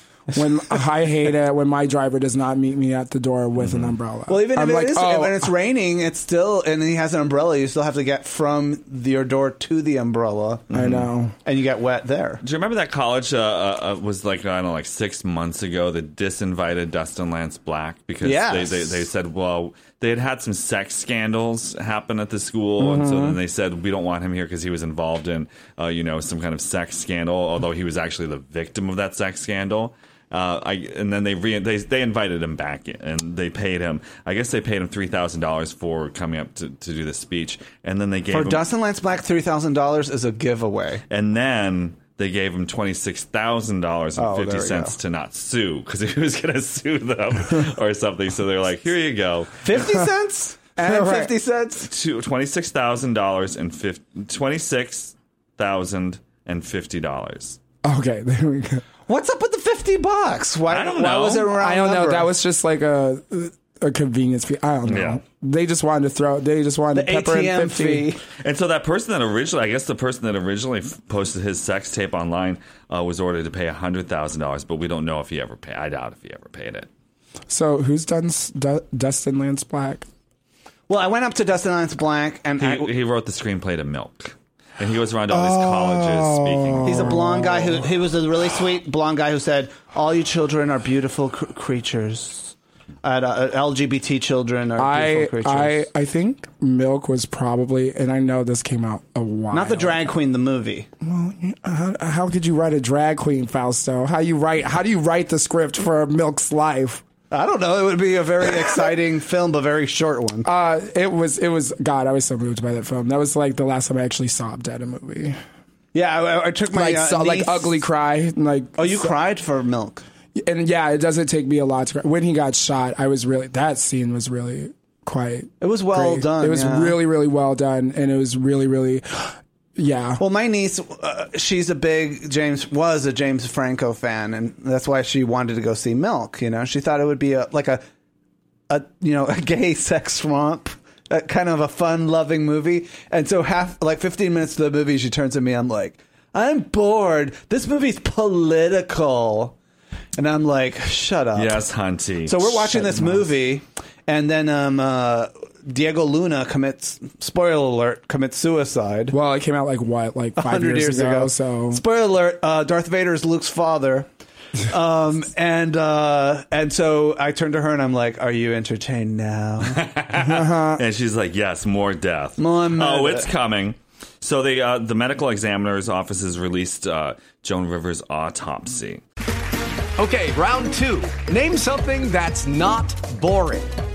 When I hate it when my driver does not meet me at the door with an umbrella. Mm-hmm. well even I'm if like, it is oh, when it's raining it's still and he has an umbrella you still have to get from the- your door to the umbrella I know. and you get wet there Do you remember that college uh, uh, uh, was like, I don't know, like six months ago that disinvited Dustin Lance Black because Yes. they, they, they said, well, they had had some sex scandals happen at the school. And so Mm-hmm. then they said, we don't want him here because he was involved in, uh, you know, some kind of sex scandal, although he was actually the victim of that sex scandal. Uh, I, and then they, re- they they invited him back and they paid him. I guess they paid him three thousand dollars for coming up to, to do the speech. And then they gave for him, dustin lance black $3000 is a giveaway and then they gave him twenty six thousand dollars and Oh, there fifty we cents to not sue because he was going to sue them or something. So they're like, here you go, 50 cents and Right. 50 cents twenty six thousand dollars and twenty six thousand and fifty dollars. Okay, there we go. what's up with the 50 bucks why, I don't why know. was it around I don't know. That was just like a a convenience fee. I don't know. Yeah. They just wanted to throw. They just wanted to pepper in ATM fifty. fee. And so that person that originally, I guess the person that originally f- posted his sex tape online uh, was ordered to pay hundred thousand dollars, but we don't know if he ever paid. I doubt if he ever paid it. So who's done s- Du- Dustin Lance Black? well i went up to dustin lance black and I, He, he wrote the screenplay to Milk, and he goes around to all these colleges speaking. He's a blonde guy Oh. who he was a really sweet blonde guy who said, "All you children are beautiful cr- creatures." at uh, LGBT children or beautiful I, creatures? I I think Milk was probably, and I know this came out a while. Not the drag queen, the movie. Well, you- how, how could you write a drag queen, Fausto? How you write? How do you write the script for Milk's life? I don't know. It would be a very exciting film, but very short one. Uh, it was it was God. I was so moved by that film. That was like the last time I actually sobbed at a movie. Yeah, I, I took my like uh, so, like niece- ugly cry. Like Oh, you so- cried for milk. And yeah, it doesn't take me a lot to cry. When he got shot, I was really that scene was really quite. It was well great. done. It was yeah. really really well done, and it was really really yeah. Well, my niece, uh, she's a big James was a James Franco fan, and that's why she wanted to go see Milk. You know, she thought it would be a like a a you know a gay sex romp, a, kind of a fun loving movie. And so half like fifteen minutes to the movie, she turns to me. I'm like, I'm bored. This movie's political, and I'm like, shut up. Yes, Hunty. So we're watching this movie, and then um, uh, Diego Luna commits spoiler alert commits suicide. Well, it came out like what like five 100 years, years ago, ago. So Spoiler alert: uh, Darth Vader is Luke's father. Um, and uh, and so I turned to her and I'm like, "Are you entertained now?" And she's like, "Yes, more death. More oh, murder. it's coming." So they, uh, the medical examiner's office has released uh, Joan Rivers' autopsy. Okay, round two. Name something that's not boring.